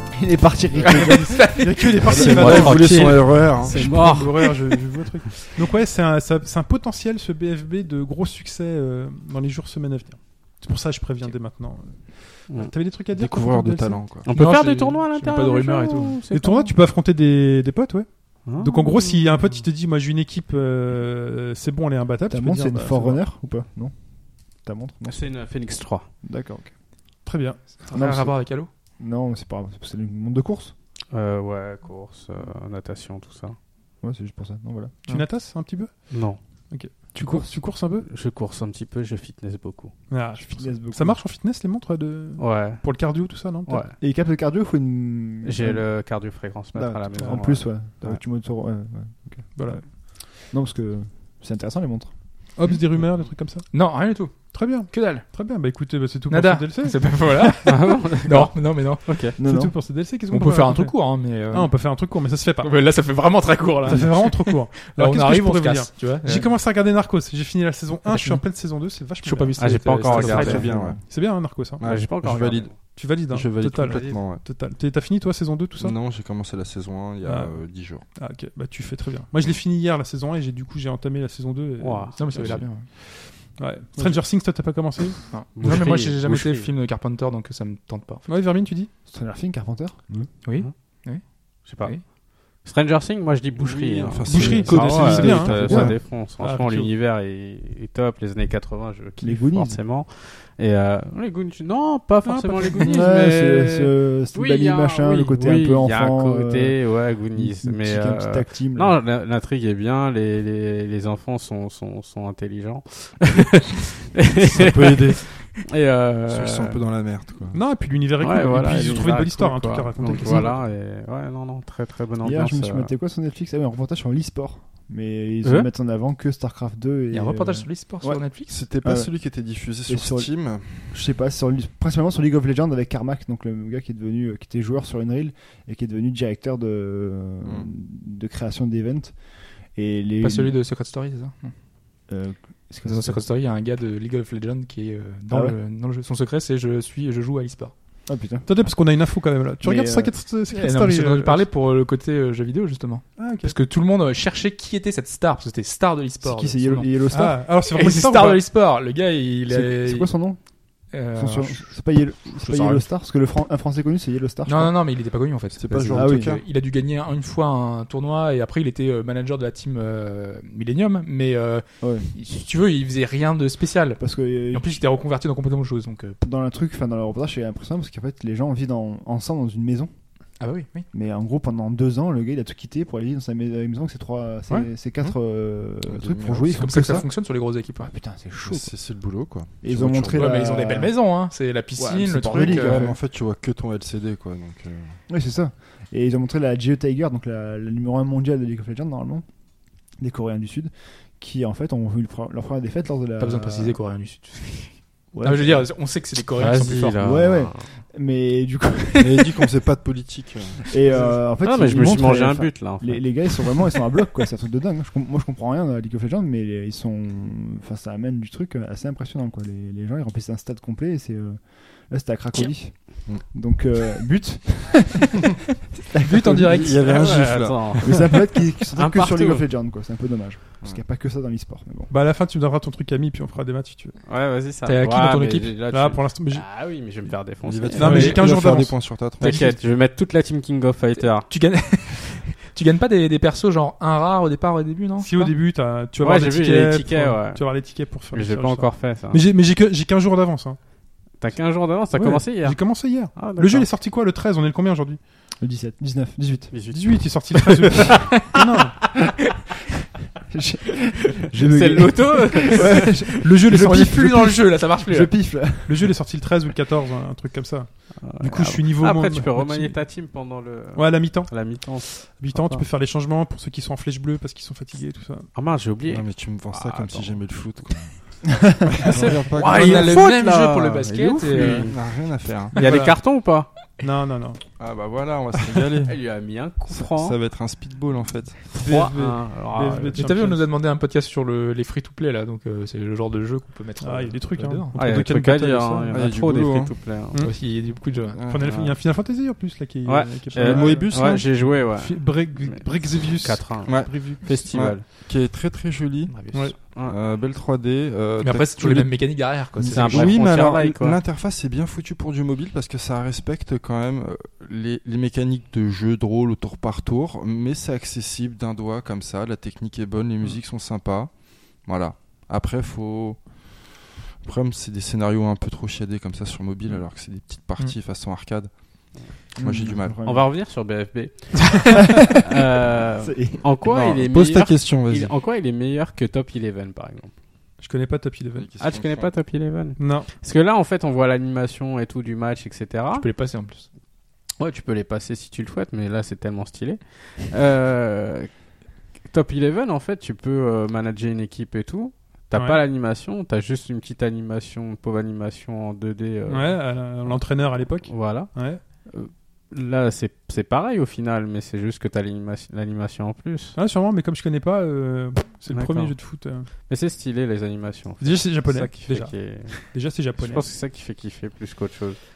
Il est parti rire. Il n'y a que les parties C'est maintenant. moi, Je voulais tranquille. son- hein. erreur. Je C'est suis mort. dans l'horreur, je- je vois le truc. Donc ouais, c'est un, ça- c'est un potentiel ce BFB de gros succès euh, dans les jours, semaines à venir. C'est pour ça que je préviens dès maintenant. Ouais. T'avais des trucs à dire Découvreur contre le de DLC? talent, quoi. On peut Non, faire j'ai- des tournois à j'ai l'intérieur. pas de du rumeurs jeu et tout. ou c'est Les pas- tournois, tu peux affronter des, des potes, ouais. Ah. Donc en gros, si un pote il te dit, moi j'ai une équipe, euh, c'est bon, elle est imbattable. Ta tu peux montre, dire, c'est une bah, Forerunner ou pas Non. Ta montre Non. C'est une Phoenix 3. D'accord, ok. Très bien. Non, un c'est- rapport avec Halo Non, mais c'est pas grave. C'est une montre de course Euh, ouais, course, euh, natation, tout ça. Ouais, c'est juste pour ça. Non, voilà. Tu Ah. natasses un petit peu Non, Tu cours, tu courses un peu je course un petit peu, je fitness beaucoup. Ah, Je fitness beaucoup. Ça marche en fitness les montres de Ouais, pour le cardio tout ça non ouais. peut-être Et cap de cardio, il faut une. J'ai une- le cardio fréquence Là, mètre à la maison. Bah, En ouais. plus, ouais. Faut Ouais. que Tu montres- ouais, ouais. Voilà. Non, parce que c'est intéressant les montres. Hobbs, des rumeurs, des trucs comme ça. Non, rien du tout. Très bien, Que dalle. très bien. Bah écoutez, bah, c'est tout Nada. pour ce DLC. C'est pas voilà. Ah bon non, non, mais non. Ok. Non, C'est non. tout pour ce DLC. Qu'est-ce qu'on On peut faire un bah, après truc court, hein, mais. euh, Ah, on peut faire un truc court, mais ça se fait pas. mais Là, ça fait vraiment très court là. Ça fait vraiment trop court. Là, Alors, qu'est-ce on que je arrive, on pourrais se vous casse. Tu vois. J'ai Euh, commencé à regarder Narcos. J'ai fini la saison 1, Ah, je suis en fini. pleine saison 2, c'est Je vachement suis pas bien. vu. Ah, j'ai pas encore regardé. Très bien, ouais. C'est bien hein, Narcos. hein. Ouais, j'ai pas encore Je regardé. valide. Tu valides, hein, Je valide total. complètement, ouais. Total. T'es- T'as fini toi saison 2 tout ça Non, j'ai commencé la saison 1 il y Ah. a euh, 10 jours. Ah ok, bah tu fais très bien. Moi je l'ai fini hier la saison 1 et j'ai du coup j'ai entamé la saison 2. et- Ouah. Non, mais ça avait l'air bien. ouais. Ouais. Stranger Things toi t'as pas commencé Non, Boucherie, mais moi, j'ai jamais boucherie. été film de Carpenter, donc ça me tente pas. Ouais Vermine tu dis Stranger Things, Carpenter Oui. Je sais pas. Oui. Stranger Things, moi je dis boucherie. Oui, hein. enfin, Boucherie, c'est- Claude, Ah c'est- ouais, c'est bien, Ça, hein. ça Ouais. défonce. Franchement, Ah, Claude. l'univers est, est top. Les années 80, je kiffe Les Goonies. forcément. Et euh, les Goonies, non, pas forcément pas- les Goonies, Ouais, mais c'est- c'est euh, Steve Oui, Bally, y a un- machin, oui, le côté oui, un peu Il y a un enfant. euh, côté, ouais, Goonies. mais Mais petit, un petit euh, tag team, là. non, la- l'intrigue est bien. Les, les, les enfants sont, sont, sont intelligents. Ça peut aider. Et euh, Ils sont un peu dans la merde, quoi. Non, et puis l'univers est ouais, cool. voilà, et puis ils ont trouvé une l'univers belle est histoire, cool, un truc quoi. à raconter. Donc qui est sympa. voilà, et ouais, non, non, très très bonne ambiance. Hier, je me suis euh. maté quoi sur Netflix Ah oui, un reportage sur l'e-sport. Mais ils Euh mettent en avant que StarCraft 2 et. Il y a un reportage sur euh, l'e-sport ouais. sur Netflix. C'était pas Ah ouais. celui qui était diffusé Et sur, sur- Steam. Je sais pas, sur, l'e- principalement sur League of Legends avec Carmack, donc le gars qui est devenu, euh, qui était joueur sur Unreal et qui est devenu directeur de, euh, Hmm. Mm. de création d'events. Et les. Pas celui de Secret Story, c'est ça Non. euh, est-ce que Dans c'est- Secret Story, il y a un gars de League of Legends qui est euh, dans, Ah ouais le, dans le jeu. Son secret, c'est je suis, je joue à l'e-sport. Ah putain. Attendez, parce qu'on a une info quand même là. Tu Mais, regardes Secret euh, Eh, Secret non, mais Story. c'est dont euh, je parlais pour le côté euh, jeu vidéo justement. Ah, ok. Parce que tout le monde euh, cherchait qui était cette star, parce que c'était star de C'est l'e-sport. qui C'est son Yellow, nom. Yellow Star Ah, alors c'est Et vraiment c'est une star de star ou l'e-sport. Le gars, il C'est est. c'est quoi son nom Euh, Son- son- C'est pas Yellow, c'est je pas saurais Yellow même. Star Parce que le Fran- un français connu, c'est Yellow Star. je Non, crois. non, non, mais il était pas connu en fait. C'est pas ce genre Ah de oui. cas. Euh, Il a dû gagner un- une fois un tournoi et après il était euh, manager de la team euh, Millennium, mais euh, Ouais. il- si tu veux, il faisait rien de spécial. Parce que Et euh, en plus, il était reconverti dans complètement autre chose. Donc, euh, dans le truc, enfin dans le reportage, c'est impressionnant parce qu'en fait, les gens vivent dans- ensemble dans une maison. ah bah oui, oui. Mais en gros, pendant deux ans, le gars, il a tout quitté pour aller vivre dans sa mais- maison avec ses trois, ses, Ouais. Mmh. Ah, ses quatre euh, Ouais, trucs des pour jouer. ils C'est font comme ça que ça, ça. fonctionne sur les grosses équipes. ouais. Ah, putain, c'est chaud. C'est c'est le boulot, quoi. Et Tu ils vois, ont tu montré regardes- Ouais, la- mais ils ont des belles maisons, hein. C'est la Ouais, mais piscine, c'est le truc. bordélique, euh, Ouais, mais en fait, tu vois que ton LCD, quoi. Donc, euh, Oui, c'est ça. Et ils ont montré la Geo Tiger, donc la, la numéro 1 mondiale de League of Legends, normalement, des Coréens du Sud, qui en fait ont eu le pre- leur première défaite lors de la. Pas besoin de préciser Coréen du Sud. Euh, Ouais. Non, mais je veux dire, on sait que c'est les Coréens qui sont plus Vas-y, forts. là. Ouais, ouais. Mais du coup. Il dit qu'on faisait pas de politique. Et euh, en fait, Ah, mais ils je me suis montrent, mangé un enfin, but là. en fait. Les, les gars, ils sont vraiment ils sont à bloc, quoi. C'est un truc de dingue. Je com- moi, je comprends rien à League of Legends, mais les- ils sont. Enfin, ça amène du truc euh, assez impressionnant, quoi. Les, les gens, ils remplissent un stade complet et c'est. euh, Là, c'était à Cracovie. Tiens. Donc, euh, but. But en direct. Il y avait un Ah ouais, gif là. attends. Mais c'est un peu qui, qui sont Un que sur League partout. of Legends, quoi. C'est un peu dommage. Parce Ouais. qu'il n'y a pas que ça dans l'e-sport, mais bon. Bah à la fin tu me donneras ton truc Camille puis on fera des matchs si tu veux. Ouais, vas-y, ça. T'as Ouais, qui dans ton mais équipe là, Là tu- pour l'instant mais j'ai- Ah oui, mais je vais me faire défoncer. Il va te Euh, faire, mais mais j'ai quinze jours faire des d'avance. points sur ta tronche. T'inquiète, je vais mettre toute la team King of Fighter. Tu gagnes. Tu gagnes pas des, des persos genre un rare au départ au début non si au Hein début t'as- tu vas Ah, Ouais, avoir des j'ai vu, tickets, j'ai les tickets, pour- ouais. tu vas avoir les tickets pour faire. Mais le j'ai tirage, pas ça. encore fait ça. Mais j'ai mais j'ai que j'ai 15 jours d'avance. hein. T'as 15 jours d'avance, t'as Ouais, commencé hier. J'ai commencé hier. Ah, Le jeu il est d'accord. sorti quoi le 13 On est le combien aujourd'hui Le 17, 19, 18. 18 il est sorti le 13. non. J'ai- j'ai bugué. C'est l'auto. Ouais, je, Le jeu, les je sorties- piffe plus dans le jeu là, ça marche plus. je piffe, là. Le jeu il est sorti le 13 ou le 14 un un truc comme ça. Du coup je suis niveau. Après, mon- tu peux mon- remanier ta team pendant le. Ouais à la mi-temps. à La mi-temps. mi-temps tu Sympa. peux faire les changements pour ceux qui sont en flèche bleue parce qu'ils sont fatigués tout ça. Ah mince, j'ai oublié. Non, mais tu me vends ça Ah, comme attends. si j'aimais le foot, quoi. c'est- Regarde pas Ah, comme- il a le faute, même là. jeu pour le Il est basket. ouf, et, euh, Il n'a rien à faire. hein. Il y a Voilà. des cartons ou pas Non non non. Ah bah voilà, on va se régaler. Elle lui a mis un coup ça, franc. Ah, ça va être un speedball en fait. 3 BFB. BFB. Mais t'as vu, on nous a demandé un podcast sur le- les free-to-play là, donc euh, c'est le genre de jeu qu'on peut mettre. euh, Ah, il y a des trucs, hein. dedans. Ah, il y a des Entre trucs Ken à dire, Battle et ça. hein. il y Ah, en il a y a trop du des hein. boulot, free to play. Mm. Aussi, il y a des- beaucoup de jeux. hein. Ah, Final- Il y a un Final Fantasy en plus là qui est. Ouais. qui est Euh, pas mal. Moebius, Ouais, non j'ai joué, ouais. Fi- Breg- Brexevius. 4-1. hein. Ouais. Brevius. Festival. Qui est très très joli. Ouais. Euh, belle 3D. euh, Mais t'as après, c'est toujours tous les mêmes mécaniques derrière. quoi. C'est C'est un jeu. vrai oui, mais frontière alors like, quoi. l'interface est bien foutue pour du mobile parce que ça respecte quand même euh, les, les mécaniques de jeu de rôle au tour par tour, mais c'est accessible d'un doigt comme ça. La technique est Mm. bonne, les musiques sont sympas. Voilà. Après, faut. Le problème, c'est des scénarios un peu trop chiadés comme ça sur mobile, Mm. alors que c'est des petites parties façon arcade. Moi, j'ai du mal. On va revenir sur BFB. Euh, C'est- en quoi Non, il est pose ta meilleur question, vas-y. il- En quoi il est meilleur que Top Eleven par exemple Je connais pas Top Eleven. Ah, tu connais pas Top Eleven Non. Parce que là, en fait, on voit l'animation et tout du match, etc. Tu peux les passer en plus. Ouais, tu peux les passer si tu le souhaites, mais là, c'est tellement stylé. Euh, top 11, en fait, tu peux euh, manager une équipe et tout. T'as Ouais. pas l'animation, t'as juste une petite animation, une pauvre animation en 2D. euh, Ouais, euh, l'entraîneur à l'époque. Voilà. Ouais. Là, c'est c'est pareil au final, mais c'est juste que t'as l'animation- l'animation en plus. Ah, sûrement, mais comme je connais pas, euh, c'est le D'accord. premier jeu de foot. euh. Mais c'est stylé, les animations. Déjà, c'est C'est japonais. ça qui fait déjà, qu'il est- Déjà, c'est Je japonais. pense que c'est ça qui fait kiffer plus qu'autre chose.